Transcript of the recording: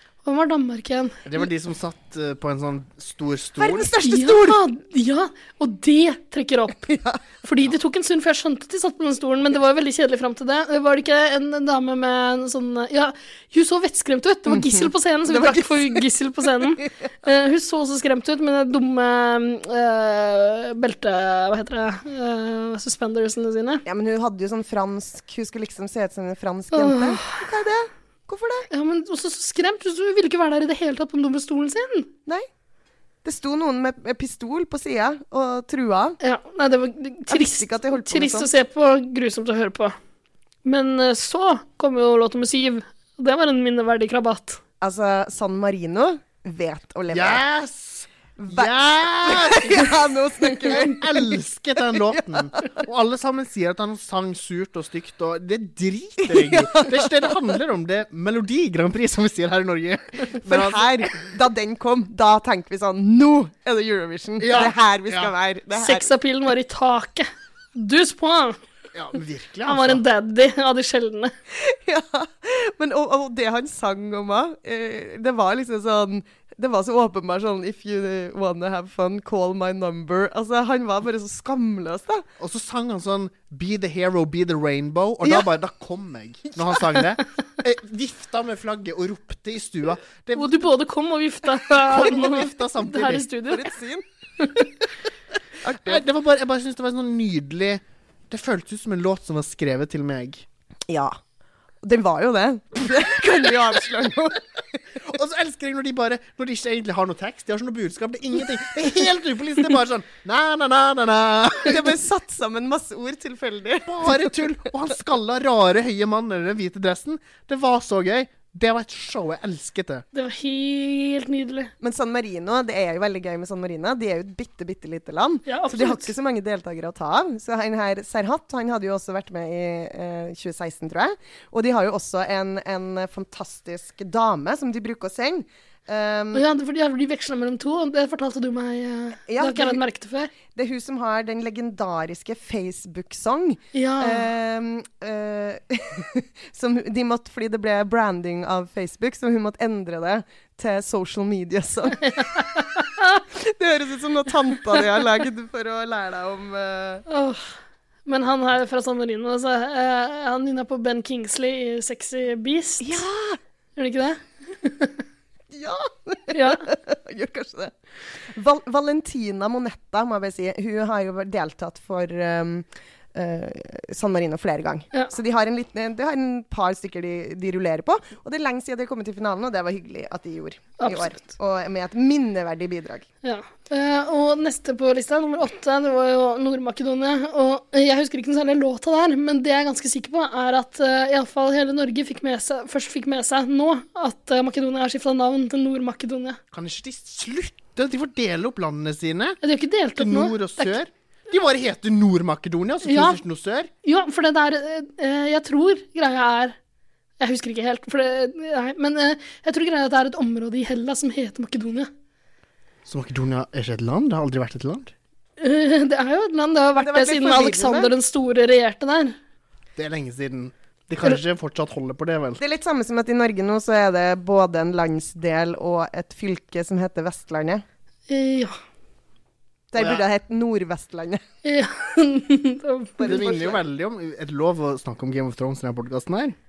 Hvem var Danmark igjen? Det var de som satt eh, på en sånn stor stol. Verdens største stol! Ja, ja, og det trekker opp. Fordi det tok en stund før jeg skjønte at de satt på den stolen, men det var jo veldig kjedelig fram til det. Eh, Var det ikke en dame med en sånn Ja, hun så vettskremt ut. Det var gissel på scenen, så vi drakk for gissel på scenen. Eh, hun så så skremt ut med det dumme eh, belte... Hva heter det? Eh, suspendersene sine. Ja, men hun hadde jo sånn fransk Hun skulle liksom se ut som en fransk jente. Hva er det? Hvorfor det? Ja, men også så skremt. Hun ville ikke være der i det hele tatt på den dumme stolen sin. Nei. Det sto noen med, med pistol på sida og trua. Ja, nei, det var trist, ikke at jeg holdt på med trist å sånt. se på, grusomt å høre på. Men eh, så kom jo låt nummer syv. og Det var en minneverdig krabat. Altså, San Marino vet å leve. Yes! Hver- Yes! ja, nå snakker vi! Jeg elsket den låten. Og alle sammen sier at han sang surt og stygt, og det driter jeg i. Det er ikke det det handler om. Det er Melodi Grand Prix, som vi sier her i Norge. Men For altså, her, da den kom, da tenkte vi sånn Nå er det Eurovision! Ja. Det er her vi skal Ja. være. Det er her. Sexappealen var i taket. Dus på! han. ja, men virkelig, Han var altså. en daddy av de sjeldne. Ja. Men, og, og det han sang om òg, eh, det var liksom sånn Det var så åpenbart sånn If you wanna have fun, call my number. Altså, han var bare så skamløs, da. Og så sang han sånn Be the hero, be the rainbow. Og Ja. da bare Da kom jeg, når han sang det. Eh, vifta med flagget og ropte i stua. Det Hvor du både kom og vifta. kom og vifta Her i samtidig. studio. For et syn. Nei, Det var bare, jeg bare syns det var sånn nydelig Det føltes ut som en låt som var skrevet til meg. Ja. Den var jo det. Det kan vi jo avsløre nå. Og så elsker jeg når de bare Når de ikke egentlig har noe tekst, de har ikke noe budskap, det er ingenting. Det er helt upolitisk. Det er bare sånn na-na-na-na. Det er bare satt sammen masse ord tilfeldig. Bare tull. Og han skalla, rare, høye mannen i den hvite dressen. Det var så gøy. Det var et show jeg elsket. det. Det var helt nydelig. Men San Marino, det er jo veldig gøy med San Marino. De er jo et bitte, bitte lite land. Ja, så de har absolutt. ikke så mange deltakere å ta av. Så han her, Serhat, han hadde jo også vært med i eh, 2016, tror jeg. Og de har jo også en, en fantastisk dame som de bruker å sende. Um, Ja, for de, de veksla mellom to, og det fortalte du meg. eh, det Ja, har ikke jeg det- lagt merke til før. Det er hun som har den legendariske Facebook-song. Ja. Ehm, eh, som hun- de måtte, fordi det ble branding av Facebook, så hun måtte endre det til social media song. det høres ut som noe tanta di har lagd for å lære deg om eh, Åh. Men han her fra San Marino, altså, eh, han nynna på Ben Kingsley i Sexy Beast. Ja! Gjør han ikke det? Ja! Ja. Gjør kanskje det. Val Valentina Monetta, må jeg bare si. Hun har jo deltatt for ehm, eh, San Marino flere ganger. Ja. Så de har en liten, de har en par stykker de, de rullerer på. Og det er lenge siden de har kommet til finalen, og det var hyggelig at de gjorde Absolutt. i år. Og med et minneverdig bidrag. ja. Eh, og neste på lista, nummer åtte, det var jo Nord-Makedonia. Og eh, jeg husker ikke den særlige låta der, men det jeg er ganske sikker på, er at eh, i alle fall hele Norge fikk med seg, først fikk med seg nå at eh, Makedonia har skifta navn til Nord-Makedonia. Eh, Kan ikke de slutte? De fordele opp landene sine Ja, De har ikke delt til opp nå. nord og Det er ikke- sør. De bare heter Nord-Makedonia, så Ja. finnes det ikke noe sør. Ja, for det der eh, Jeg tror greia er Jeg husker ikke helt, for det, nei, men eh, jeg tror greia er at det er et område i Hellas som heter Makedonia. Så Makedonia er ikke et land? Det har aldri vært et land? Eh, det er jo et land. Det har vært Det det, har vært litt siden forvirrende. Alexander den store regjerte der. Det er lenge siden. De kan ikke fortsatt holde på det, vel? Det er litt samme som at i Norge nå så er det både en landsdel og et fylke som heter Vestlandet. Eh, ja. Å, Der ja. burde det hett Nordvestlandet. Ja. Bare Det et minner jo forslag. veldig om Et lov å snakke om Game of Thrones i denne podkasten her.